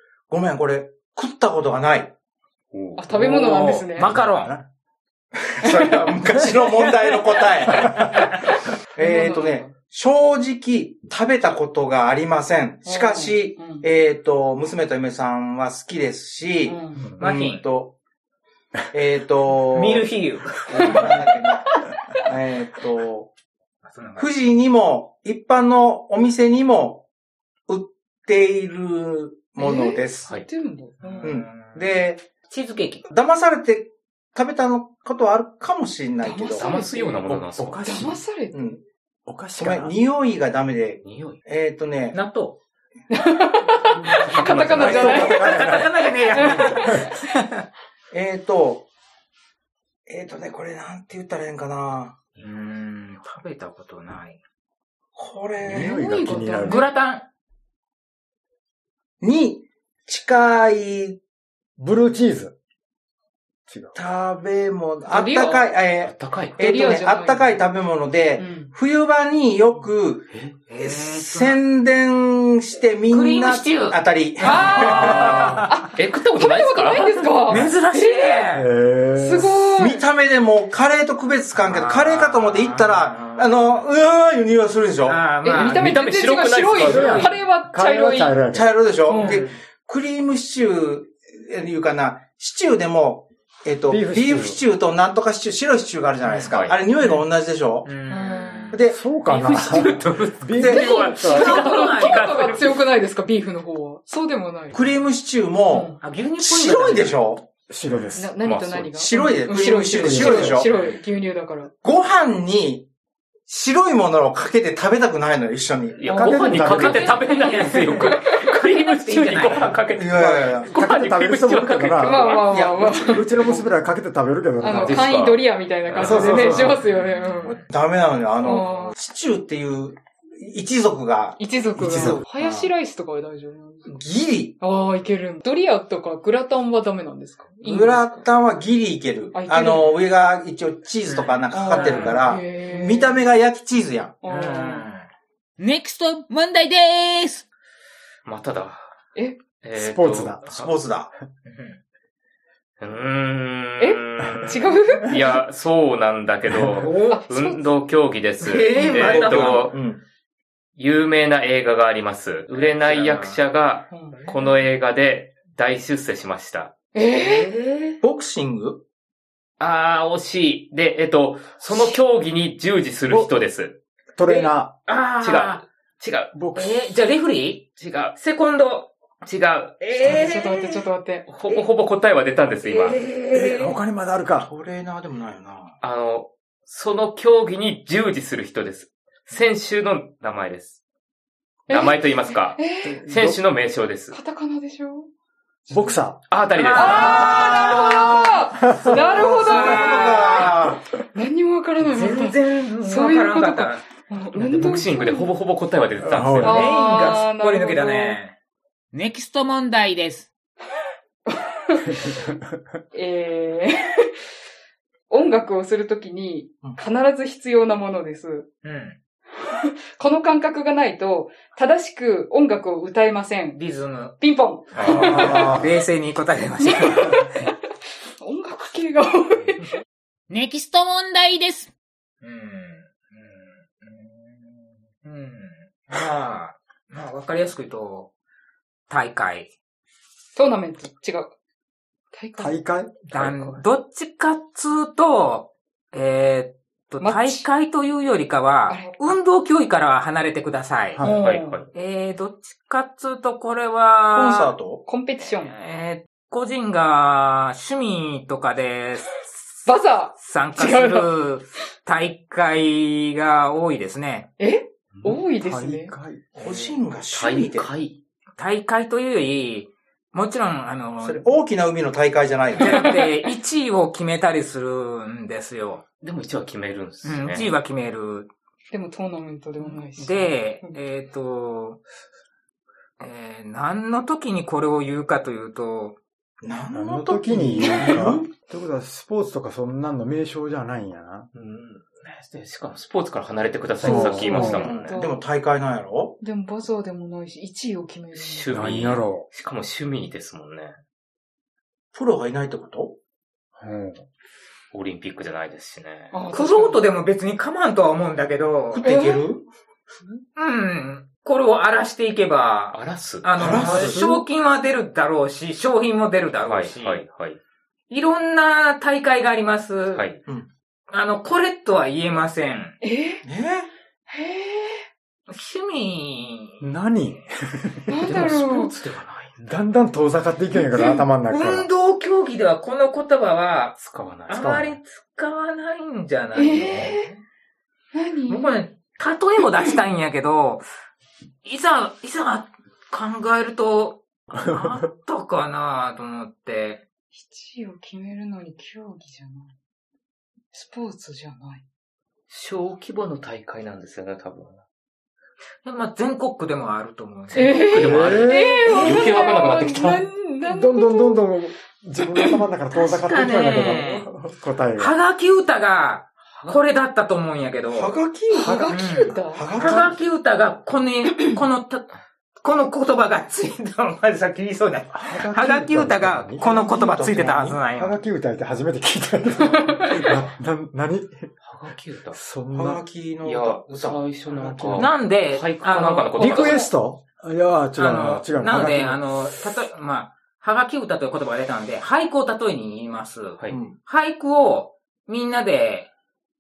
ごめん、これ、食ったことがない。おうあ、食べ物なんですね。マカロン。それは昔の問題の答え。 えっとね、正直食べたことがありません。しかし、うん、えっ、と、娘と嫁さんは好きですし、うんマうヒんと、えっ、と、ミルフィーユ。なんだっけなえっと、富士士にも、一般のお店にも売っているものです。はい知ってるんだ。うんうんで、チーズケーキ。騙されて食べたのことはあるかもしれないけど、騙すようなものなんですおか菓子騙されて。うん。お菓子かごめ、なん匂いがダメで、匂い。えっ、とね、納豆。カカタカナじゃい。ない。カタカナがねえや。えっ、と、えっ、とね、これなんて言ったらええんかな。 うーん、食べたことない。これ匂いが気になる。グラタン。に近いブルーチーズ。違う。食べ物、あドっリオたかい、あえったかいー。えっ、ドリとオねじ、ゃないあったかい食べ物で、うん冬場によくえー宣伝してみクリームんなシチューあたり。あえ、食ったこー食とべなたいでこすとかないんですか珍しいえね。ーすごい 見。た目でもうカレーと区別つかんけど、あーカレーかと思って行ったら、あの、うーんいう匂いするでしょあーえ、見た目見た目全然違う。白白くないい。ですかカレーはカ茶レーは色い。茶色やけど茶色でしょ、うんで、クリームシチュー、いうかな、シチューでも、えっ、と、ビビーフシチューーフシチューとなんとかシチュー、白いシチューがあるじゃないですか。はいあれ匂いが同じでしょ、ううんん。で、そうかな。ビーフシチューと。ビーでト食べたことないマトが強くないですかビーフの方は。そうでもない。クリームシチューも、あ、牛乳っぽいんだ白いでしょ白ですな。何と何が白いでうんクリームシチューで白いでしょ白い。牛乳だから。ご飯に白いものをかけて食べたくないのよ、一緒に。いや、ご飯にかけて食べないですよ。クリームシチューにご飯かけて。いやいやいやご飯にクリームシチューかけて。まあまあまあまうちの娘らかけて食べるけどあ。あなの、ですか簡易ドリアみたいな感じであね、そうそうしそうますよね。うん。ダメなのよ、ああの、シチューっていう一族が、一族一族が。ハヤシライスとかは大丈夫なんですかギああ、いけるんだ。ドリアとかグラタンはダメなんですかリ、グランタンはギリいける。あいけるあの、上が一応チーズとかなんかかかってるから、見た目。目が焼きチーズやん。あーネクスト問題でーす。まただ。えーとスポーツだスポーツだ。うーん。違ういや、そうなんだけど、あそう運動競技です。えーえーっとう、ん。有名な映画があります。売れない役者が、うんこの映画で大出世しました。えボクシングあー、惜しい。で、えっと、その競技に従事する人です。トレーナあ違う。違う。ー、ボクシえー、じゃあレフリ違う。ーセコンド。違う。えーちょっと待って、ちょっと待って。ほぼほぼ答えは出たんです、今。ええ、ー他にまだあるか。トレーナーでもないよな。あの、その競技に従事する人です。選手の名前です。え名前と言いますか。え選手の名称ですー、。カタカナでしょボクサああたりです。あー、なるほどなるほどあ何にもわからない。全然、そういうことかわ本当なんでボクシングでほぼほぼ答えは出てたんですらんよかっあね。た。メインがすっーぽり抜けたね。ネクスト問題です。えー、音楽をするときにうん必ず必要なものです。うん。この感覚がないと、正しく音楽を歌えません。リズム、ピンポンあー冷静に答えれました。音楽系が多い。ネクスト問題です。うん。うん。うん。まあ、まあ、わかりやすく言うと、大会。トーナメント、違う。大ー。会。大会だ大会んどっちかっつうと、えーっと、マッ大チ会というよりかあはれ、運動競技からは離れてください。はうんはい、はい。えー、どっちかっつうと、これコンサーは、トコンペティション。えー、個人が趣味とかでバザ参加す違うる大会が多いですね。ーえ多いです大ね。会。個人が趣味大で。会大会というより、もちろん、あの、それ大きな海の大会じゃないよじゃね。なくて、1位を決めたりするんですよ。でも一応は決めるんですうね。ん、1位は決める。でもトーナメントでもないし。でう、んえっ、と、えー何の時にこれを言うかというと、何何のの時時にに言うかってことは、スポーツとかそんなんの名称じゃないんやな。うんでしかもスポーツから離れてくださいってさっき言いましたもんねそう。でも大会なんやろでもバザーでもないし、1位を決めるの。趣何味。やろしかも趣味ですもんね。プロがいないってことう。うんオリンピックじゃないですしね。あクロートでも別に構わんとは思うんだけど食、っていけるうん、これを荒らしていけば、荒らすあ荒らの、す賞金は出るだろうし、商品も出るだろはうい、し、はい、はい。いろんな大会があります。はい。あの、これとは言えません。えへね趣味、何えなんでだもスポろーう。ツではない。だんだん遠ざかっていけんやから、頭の中から運。動競技ではこの言葉は、使わない。あ使わまないり使わないんじゃないの、え何僕ね、例えを出したいんやけど、いざ、いざ考えると、あったかなと思って。 1位を決めるのに競技じゃない。スポーツじゃない。小規模の大会なんですよね、多分。まあ、全国区でもあると思う、えでもある。えー余計わからなくなってきたなんなどんんどのこんとどんどん自分の頭の中から遠ざかっていけんや確かねから、答えが。はがき歌が、これだったと思うんやけど、ははがきはがき歌がはがきき歌が、この、このた、この言葉がついたの、まずさっき言いそうだ。はがき歌が、この言葉ついてたはずなんはよが。き歌って初めて聞いた。な、な、なにはがき歌そんはがな。きいやの、歌。。最初なんか。なんで、俳句かなんかのあこのとリクエストいやー、違うあな、違うの、なので、あはがの、たとえ、まあ、はがき歌という言葉が出たんで、俳句を例えに言います。はいうん俳句をみんなで、